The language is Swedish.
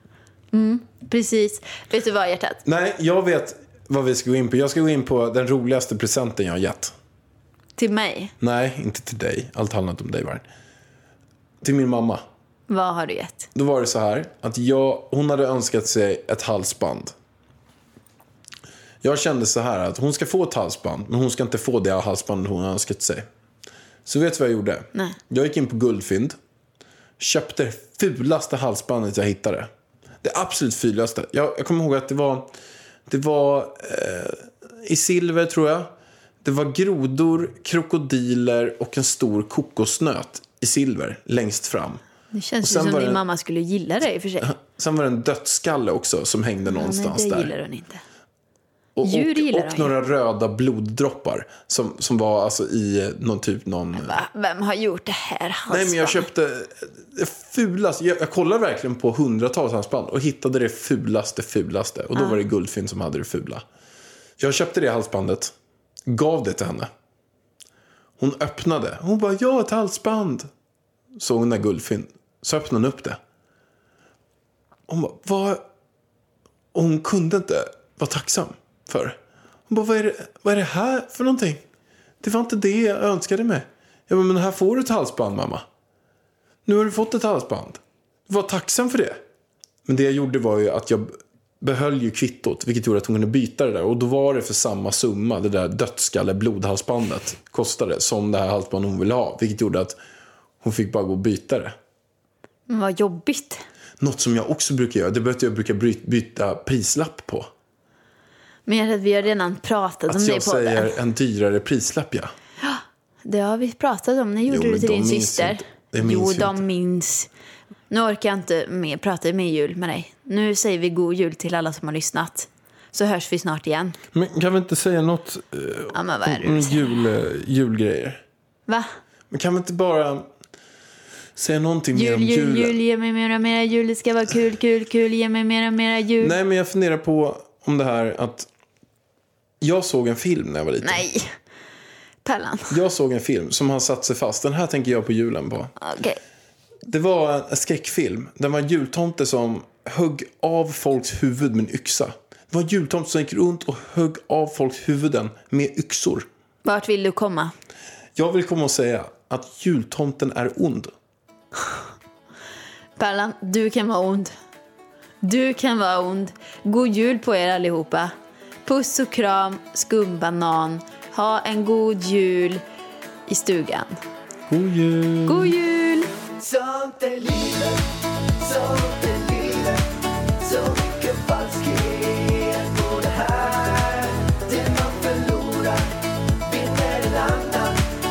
Mm, precis. Vet du vad, hjärtat? Nej, jag vet vad vi ska gå in på. Jag ska gå in på den roligaste presenten jag har gett. Till mig, Nej, inte till dig. Allt handlar inte om dig, Varg. Till min mamma. vad har du gett? Då var det så här att jag, hon hade önskat sig ett halsband. Jag kände så här att hon ska få ett halsband, men hon ska inte få det halsband hon har önskat sig. Så vet du vad jag gjorde? Nej. Jag gick in på Guldfynd, köpte det fulaste halsbandet jag hittade. Det absolut fulaste. Jag, jag kommer ihåg att det var, det var eh, i silver tror jag. Det var grodor, krokodiler och en stor kokosnöt i silver längst fram. Det Och känns sen ju som var din det- mamma skulle gilla dig i och för sig. Sen var det en dödsskalle också som hängde Nej, någonstans det där. gillar hon inte. Och, och, Djur gillar de och ju. några röda bloddroppar som, som var alltså i någon typ någon... Äh, Va? Vem har gjort det här Nej halsbandet? men jag köpte eh, det fulaste. Jag, jag kollade verkligen på hundratals halsband och hittade det fulaste fulaste. Och då var det Guldfynd som hade det fula. Jag köpte det halsbandet. Gav det till henne. Hon öppnade. Hon bara ja ett halsband. Såg hon där Guldfynd. Så öppnade hon upp det. Hon bara vad. Och hon kunde inte vara tacksam för det. Hon bara, vad är, det, vad är det här för någonting? Det var inte det jag önskade mig. Jag bara, men här får du ett halsband mamma. Nu har du fått ett halsband. Var tacksam för det. Men det jag gjorde var ju att jag behöll ju kvittot, vilket gjorde att hon kunde byta det där. Och då var det för samma summa, det där dödskalle blodhalsbandet kostade, som det här halsbandet hon ville ha. Vilket gjorde att hon fick bara gå och byta det. Men Mm, vad jobbigt. Något som jag också brukar göra, det är att jag brukar bry- byta prislapp på. Men jag är rädd, vi har redan pratat om Att det i jag podden. säger en dyrare prislapp, ja. Det har vi pratat om. När gjorde Jo, du men till de din minns syster? inte. Det minns jo, ju de inte. minns. Nu orkar jag inte mer, prata mer jul med dig. Nu säger vi god jul till alla som har lyssnat. Så hörs vi snart igen. Men kan vi inte säga något eh, Ja, men vad är det om du säger? jul, eh, julgrejer? Va? Men kan vi inte bara säga någonting mer Jul, om jul, julen? jul, ge mig mera, mera jul. Det ska vara kul, kul, kul. Ge mig mera, mera jul. Nej, men jag funderar på om det här att jag såg en film när jag var liten. Nej. Pärlan. Jag såg en film som har satt sig fast. Den här tänker jag på julen på. Okej. Det var en skräckfilm. Den var en jultomte som högg av folks huvud med en yxa. Det var en jultomte som gick runt och högg av folks huvuden med yxor. Vart vill du komma? Jag vill komma och säga att jultomten är ond. Pärlan, du kan vara ond. Du kan vara ond. God jul på er allihopa. Puss och kram, skumbanan. Ha en god jul i stugan. God jul! Mm. God jul! Sånt är livet, sånt